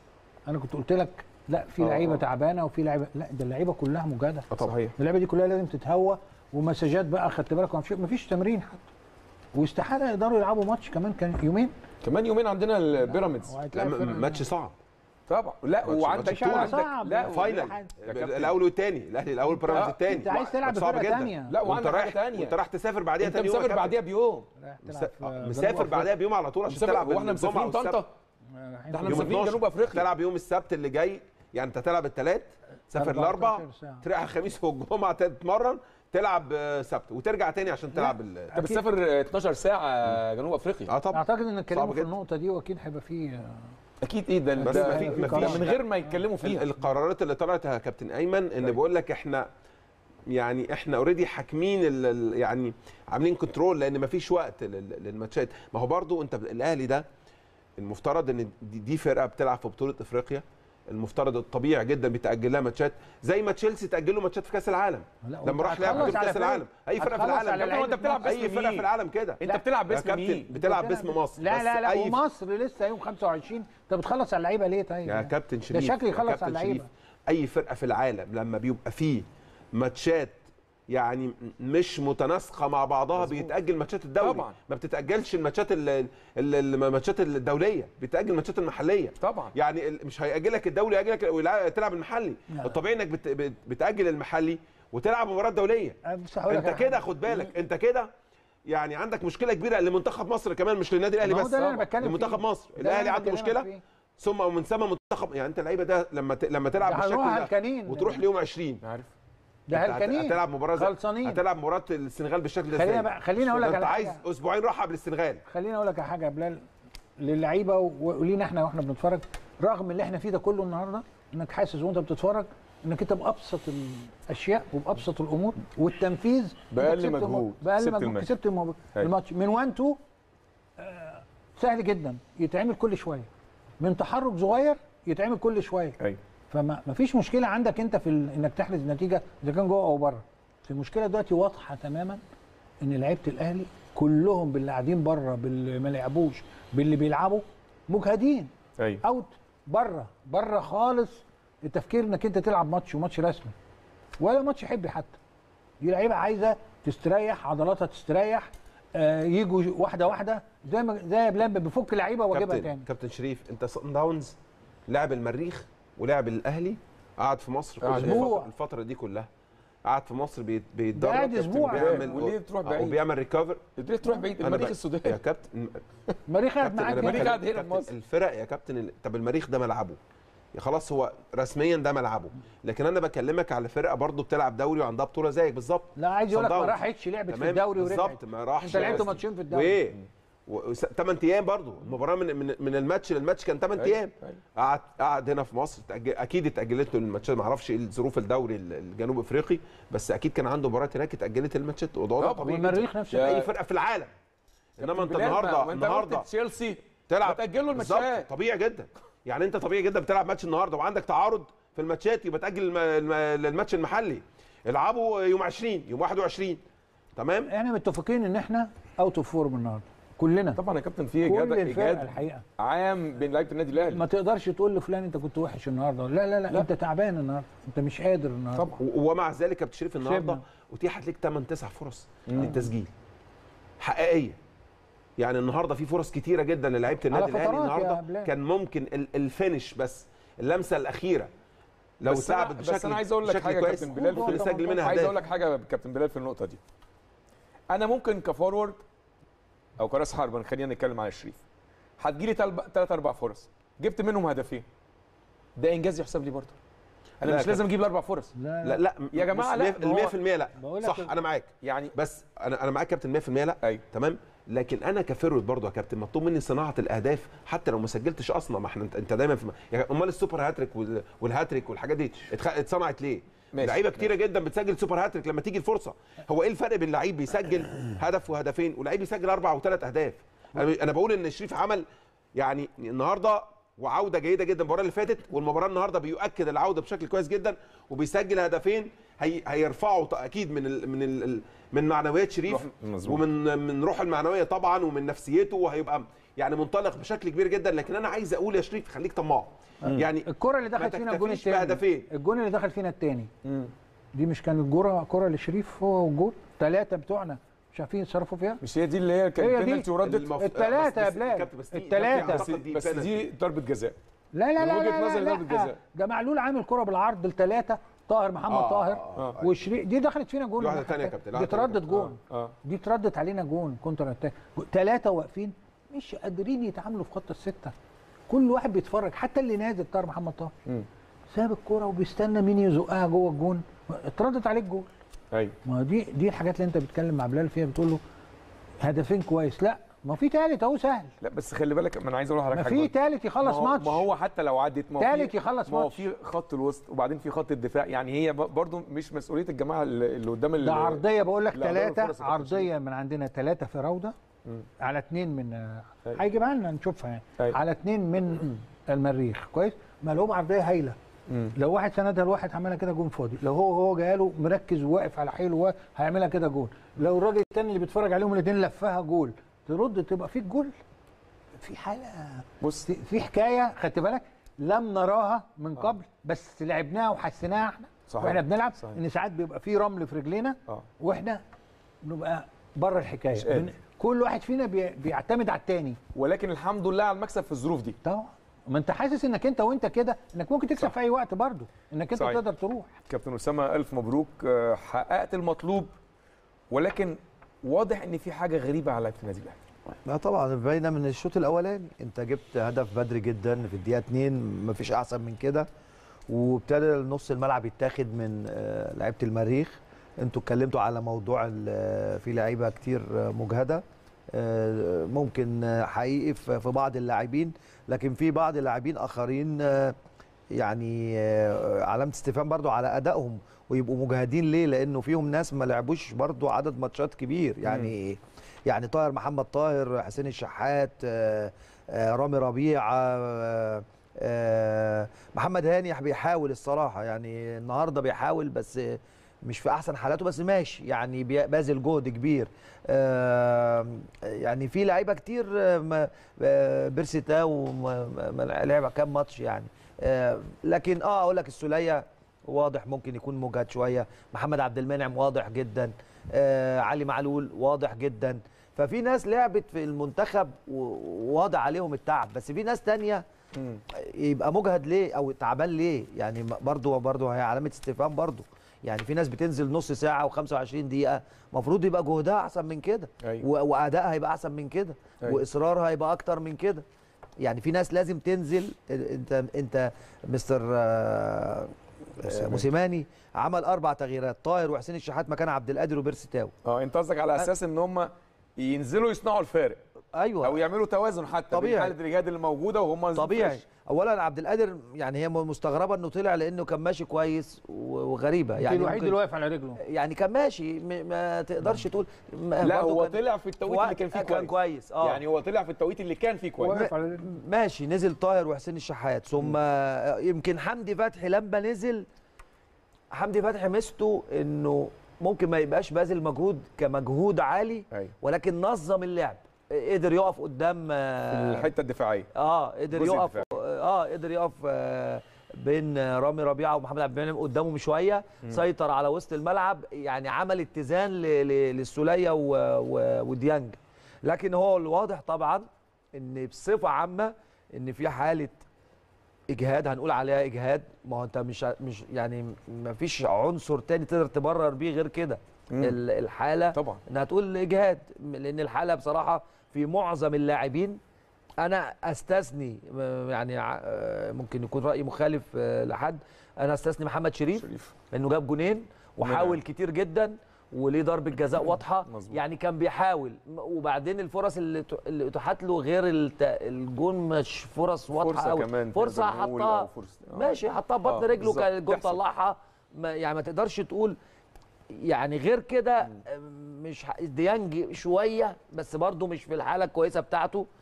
أنا كنت قلت لك لا في آه، لعيبة آه. تعبانة وفي لعيبه لا ده اللعيبة كلها مجهده صحيح اللعيبة دي كلها لازم تتهوى ومساجات بقى خدت بالك مفيش تمرين حتى. واستحالة يقدروا يلعبوا ماتش كمان كان يومين. كمان يومين عندنا البيراميدز. ماتش صعب. طبعا. لا وعندك صعب. لا فاينل. الأول والثاني الاهلي الأول بيراميدز آه، الثاني أنت عايز تلعب صعب بفرقة جدا. ثانية لا وأنت رايح ثانية وأنت رايح تسافر بعديها أنت تاني يوم مسافر. بعديها بيوم. مس- مسافر بعدها بيوم على طول عشان تلعب وإحنا مسافرين. طنطا. ده إحنا مسافرين 12 جنوب أفريقيا. تلعب يوم السبت اللي جاي. يعني انت تلعب الثلاث تسافر 14 الاربع. تريح الخميس والجمعة تتمرن. تلعب آه، سبت. وترجع تاني عشان تلعب ال- انت بتسافر 12 ساعة جنوب أفريقيا. آه طبعا. أعتقد إن صعب في. النقطة دي وأكيد هيبقى فيه أكيد إيه ده بس ما في- ما فيش- من غير ما يتكلموا فيها. القرارات اللي طلعت يا كابتن أيمن إن أيوة. بقول لك إحنا يعني إحنا اوريدي حاكمين ال- ال- يعني عاملين كنترول لأن ما فيش وقت لل- للماتشات. ما هو برضو أنت الأهلي ده المفترض إن دي فرقة بتلعب في بطولة إفريقيا. المفترض الطبيعي جدا بيتأجل لها ماتشات زي ما تشيلسي تأجلوا ماتشات في كأس العالم. لما راح لعب على كأس. العالم. أي فرقة في العالم. وانت بتلعب أي فرقه؟ في العالم كده. أنت بتلعب باسم كابتن مين؟ بتلعب باسم مصر. لا لا لا ومصر لسه يوم 25 انت بتخلص على اللعيبة ليه طيب؟ يا كابتن شريف شكل يا يخلص على اللعيبة. شريف، أي فرقة في العالم لما بيبقى فيه ماتشات يعني مش متناسقة مع بعضها مظبوط. بيتأجل ماتشات الدوري طبعا. ما بتتأجلش الماتشات ال- ال- الماتشات الدولية بيتأجل الماتشات المحلية طبعا يعني مش هيأجلك الدولي يأجلك ويلع- تلعب المحلي لا. الطبيعي إنك بت- بت- بتأجل المحلي وتلعب مباراة دولية أنت كده. خد بالك أنت كده يعني عندك مشكلة كبيرة لمنتخب مصر كمان مش للنادي الأهلي بس. لمنتخب مصر الأهلي عنده مشكلة فيه. ثم ومن ثم منتخب يعني أنت اللعيبة ده لما ت... لما تلعب بالشكل ده. وتروح ليوم 20 عارف ده هلكانين هتلعب مباراة خلصانين هتلعب مباراة السنغال بالشكل ده خلينا؟ بقى- خليني أقول لك على عايز حاجة. أسبوعين راحة بالسنغال خليني أقول لك على حاجة يا بلال للعيبة ولينا إحنا وإحنا بنتفرج رغم اللي إحنا فيه ده كله النهارده إنك حاسس وأنت بتتفرج إنك أنت بأبسط الأشياء وبأبسط الأمور والتنفيذ كسبت مجهود. بأقل مجهود. كسبت أيوة. الماتش من 1 2 سهل جدا يتعمل كل شوية من تحرك صغير يتعمل كل شوية أيوه فما ما فيش مشكلة عندك انت في. انك تحرز نتيجه إذا كان جوه أو بره. المشكلة دلوقتي واضحة تماما إن لعيبة الأهلي كلهم باللي قاعدين بره باللي ما لعبوش باللي بيلعبوا مجهدين. أيوه اوت بره. بره خالص التفكير إنك أنت تلعب ماتش وماتش رسمي. ولا ماتش حبي حتى. دي لعيبة عايزة تستريح عضلاتها تستريح آه يجوا واحدة واحدة. زي ما زي يا بلال بيفك لعيبة وأجيبها تاني. كابتن شريف أنت صن داونز لعب المريخ ولعب الأهلي قعد في مصر كل. الفترة, الفترة دي كلها قعد في مصر بيت- بيتدرب قاعد كابتن، أسبوع. وبيعمل وليه تروح بعيد؟ وبيعمل ريكفر ليه تروح بعيد المريخ السوداني يا كابتن مريخ قاعد معاك. المريخ قاعد هنا في مصر. الفرق يا كابتن طب المريخ ده ملعبه يا خلاص هو رسميا ده ملعبه لكن أنا بكلمك على فرقة برضه بتلعب دوري وعندها بطولة زيك بالظبط لا عايز يقول لك ما. راحتش لعبت في الدوري ورجعت بالظبط ما راحش أنت لعبت. ماتشين في الدوري وإيه 8 أيام برضه المباراة من من, من الماتش للماتش كان 8 أيوة، أيام. قعد قعد هنا في مصر. تأجل أكيد اتأجلت له الماتشات. ما أعرفش إيه ظروف الدوري ال- الجنوب إفريقي بس أكيد كان عنده مباراة هناك. اتأجلت الماتشات. وده وضع طبعاً. طبيعي. جداً. والمريخ نفس يا- أي فرقة في العالم. إنما أنت النهارده النهارده تشيلسي. تلعب هتأجل له الماتشات. طبيعي جدا. يعني أنت طبيعي جدا بتلعب ماتش النهارده وعندك تعارض في الماتشات يبقى تأجل الم- الم- الماتش المحلي. العبوا يوم 20 يوم 21 تمام؟ إحنا متفقين إن إحنا اوت اوف فورم النهارده. كلنا. طبعا يا كابتن في اجهاد اجهاد الحقيقة. عام بين لعيبة النادي الأهلي. ما تقدرش تقول لفلان أنت كنت وحش النهارده. لا لا لا, لا. أنت تعبان النهارده أنت مش قادر النهارده. طبعا. ومع ذلك يا كابتن شريف النهارده. اتيحت لك 8 9 فرص مم. للتسجيل. حقيقية. يعني النهارده في فرص كتيرة جدا للعيبة النادي الأهلي النهارده. كان ممكن ال- الفينش بس اللمسة الأخيرة. لو بس أنا, اتلعبت بشكل بس أنا عايز أقول لك حاجة كابتن بلال ممكن نسجل منها عايز أقول لك حاجة يا كابتن بلال في النقطة دي. أنا ممكن كفورورد أو كراس حربا خلينا نتكلم عن الشريف. هتجيلي ثلاث أربع فرص. جبت منهم هدفين. ده إنجاز يحسب لي برضه. أنا لا مش لازم أجيب الأربع فرص. لا لا. لا يا جماعة لا، ال ما هو- 100% لا. صح أنا معاك. يعني بس أنا أنا معاك كابتن 100% لا. أيوه. تمام؟ لكن أنا كفيرود برضه يا كابتن مطلوب مني صناعة الأهداف حتى لو ما سجلتش أصلا. ما إحنا انت- دايما في يعني أمال السوبر هاتريك وال- والهاتريك والحاجات دي اتصنعت ليه؟ ماشي. لعيبة كتيرة جدا بتسجل سوبر هاتريك لما تيجي الفرصة هو إيه الفرق بين لعيب بيسجل هدف وهدفين ولعيب بيسجل أربع وثلاث أهداف أنا بقول إن شريف عمل يعني النهارده وعودة جيدة جدا المباراة اللي فاتت والمباراة النهارده بيؤكد العودة بشكل كويس جدا وبيسجل هدفين هي هيرفعوا أكيد من ال من ال من معنويات شريف. ومن من روحه المعنوية طبعا ومن نفسيته وهيبقى يعني منطلق بشكل كبير جدا لكن أنا عايز أقول يا شريف خليك طماع يعني الكرة اللي دخلت فينا الجون الثاني بهدفين. الجون اللي دخل فينا الثاني. دي مش كانت جوره كرة لشريف هو والجول ثلاثة بتوعنا مش عارفين يتصرفوا فيها مش هي دي اللي هي كانت هي دي. بينالتي وردت التلاتة يا بس- بس- بلال. كابتن، بس دي-. بس, دي بس penalty. دي ضربة جزاء لا لا لا وجهة لا, نظري لا, ضربة. جزاء. ده معلول عامل كرة بالعرض الثلاثه طاهر محمد آه، طاهر آه، آه. وشريك دي دخلت فينا جون دي واحدة تانية يا كابتن، دي اتردت. جون آه دي اتردت علينا جون كونتر اتاك ثلاثة واقفين مش قادرين يتعاملوا في خط الستة. كل واحد بيتفرج حتى اللي نازل طاهر محمد طاهر. ساب الكورة وبيستنى مين يزقها جوه الجون. اتردت عليك جول أيوه. ما دي دي الحاجات اللي انت بتتكلم مع بلال فيها بتقول له هدفين كويس. لا ما في ثالث أهو سهل. لا بس خلي بالك ما أنا عايز أقول لحضرتك ما حاجة في برضه. ثالث ما يخلص ماتش. ما هو حتى لو عدت ما في- يخلص ما هو ماتش. في خط الوسط وبعدين في خط الدفاع. يعني هي برضو مش مسؤولية الجماعة اللي قدام ده عرضية بقول لك ثلاثة عرضية من عندنا ثلاثة في روضة. على اثنين من آه، أيوة. هيجيبها لنا نشوفها يعني. أيوة. على اثنين من المريخ. كويس؟ ملعوب عرضية هايلة. لو واحد سندها لواحد عملها كده جون فاضي. لو هو هو جاله مركز وواقف على حيله هيعملها كده جول لو الراجل الثاني اللي بيتفرج عليهم الاثنين لفها جول. ترد تبقى فيك جول. في حالة. بص. في- حكاية خدت بالك؟ لم نراها من قبل بس لعبناها وحسيناها إحنا. صحيح. وإحنا بنلعب صحيح. إن ساعات بيبقى في رمل في رجلينا آه. وإحنا بنبقى بره الحكاية. كل واحد فينا بي- بيعتمد على التاني. ولكن الحمد لله على المكسب في الظروف دي. طبعا. ما انت حاسس انك انت وانت كده انك ممكن تكسب صح. في أي وقت برضه. انك انت صحيح. تقدر تروح. كابتن أسامة ألف مبروك. آه، حققت المطلوب ولكن واضح إن في حاجة غريبة على لعيبة النادي الأهلي. لا طبعا باينه من الشوط الأولاني. أنت جبت هدف بدري جدا في الدقيقة 2 مفيش أحسن من كده. وابتدى نص الملعب يتاخد من آه، لعيبة المريخ. أنتوا اتكلمتوا على موضوع ال- في لعيبة كتير مجهدة. آه، ممكن حقيقي في بعض اللاعبين لكن في بعض اللاعبين آخرين آه، يعني آه، علامة استفهام برضو على أدائهم ويبقوا مجهدين ليه؟ لأنه فيهم ناس ما لعبوش برضو عدد ماتشات كبير. يعني يعني طاهر محمد طاهر حسين الشحات رامي ربيعة محمد هاني بيحاول الصراحة. يعني النهارده بيحاول بس مش في أحسن حالاته بس ماشي. يعني باذل جهد كبير. يعني في لعيبة كتير آه، ما- بيرسي تاو ما- ما- ما لعب كام ماتش يعني. آه، لكن آه أقول لك السولية واضح ممكن يكون مجهد شوية. محمد عبد المنعم واضح جدا. آه علي معلول واضح جدا. ففي ناس لعبت في المنتخب وواضح عليهم التعب. بس في ناس تانية يبقى مجهد ليه أو تعبان ليه؟ يعني برضو برضو هي علامة استفهام برضو. يعني في ناس بتنزل نص ساعة و25 دقيقة المفروض يبقى جهدها أحسن من كده أيوة. وأدائها هيبقى أحسن من كده أيوة. وإصرارها هيبقى أكتر من كده يعني في ناس لازم تنزل إنت إنت مستر آه، موسيماني. موسيماني عمل أربع تغييرات طاهر وحسين الشحات مكان عبد القادر وبيرسي تاو أه أنت قصدك على أساس إن هم ينزلوا يصنعوا الفارق أيوه. أو يعملوا توازن حتى طبيعي. بين حاله الاجهاد اللي موجوده وهم طبيعي. فريش. اولا عبد القادر يعني هي مستغربة إنه طلع لأنه كان ماشي كويس وغريبة. يعني الوحيد اللي واقف على رجله. يعني كان ماشي. ما تقدرش تقول ما- لا هو كان طلع في التوقيت اللي كان فيه كان كويس. كويس. آه. يعني هو طلع في التوقيت اللي كان فيه كويس. ماشي نزل طاهر وحسين الشحات. ثم يمكن حمدي فتحي لما نزل حمدي فتحي ميزته إنه ممكن ما يبقاش باذل مجهود كمجهود عالي أيوه. ولكن نظم اللعب. قدر يقف قدام في آه، الحتة الدفاعية. آه قدر يقف الدفاعي. آه قدر يقف آه بين رامي ربيعة ومحمد عبد المنعم قدامهم شوية سيطر على وسط الملعب يعني عمل اتزان للسوليه وديانج. لكن هو الواضح طبعا إن بصفة عامة إن في حالة إجهاد هنقول عليها إجهاد. ما هو أنت مش مش يعني ما فيش عنصر تاني تقدر تبرر بيه غير كده. الحالة طبعا. إنها تقول إجهاد لأن الحالة بصراحة في معظم اللاعبين أنا أستثني يعني ممكن يكون رايي مخالف آه، لحد أنا أستثني محمد شريف شريف انه جاب جونين وحاول منعم. كتير جدا وليه ضربة جزاء واضحة مظبوط. يعني كان بيحاول وبعدين الفرص اللي اتاحت له غير الجون مش فرص واضحة فرصة قوي كمان فرصة حطها أو. ماشي حطها ببطن آه، رجله. كان الجون. طلعها ما يعني ما تقدرش تقول يعني غير كده مش ح- ديانج شوية بس برضه مش في الحالة الكويسة بتاعته.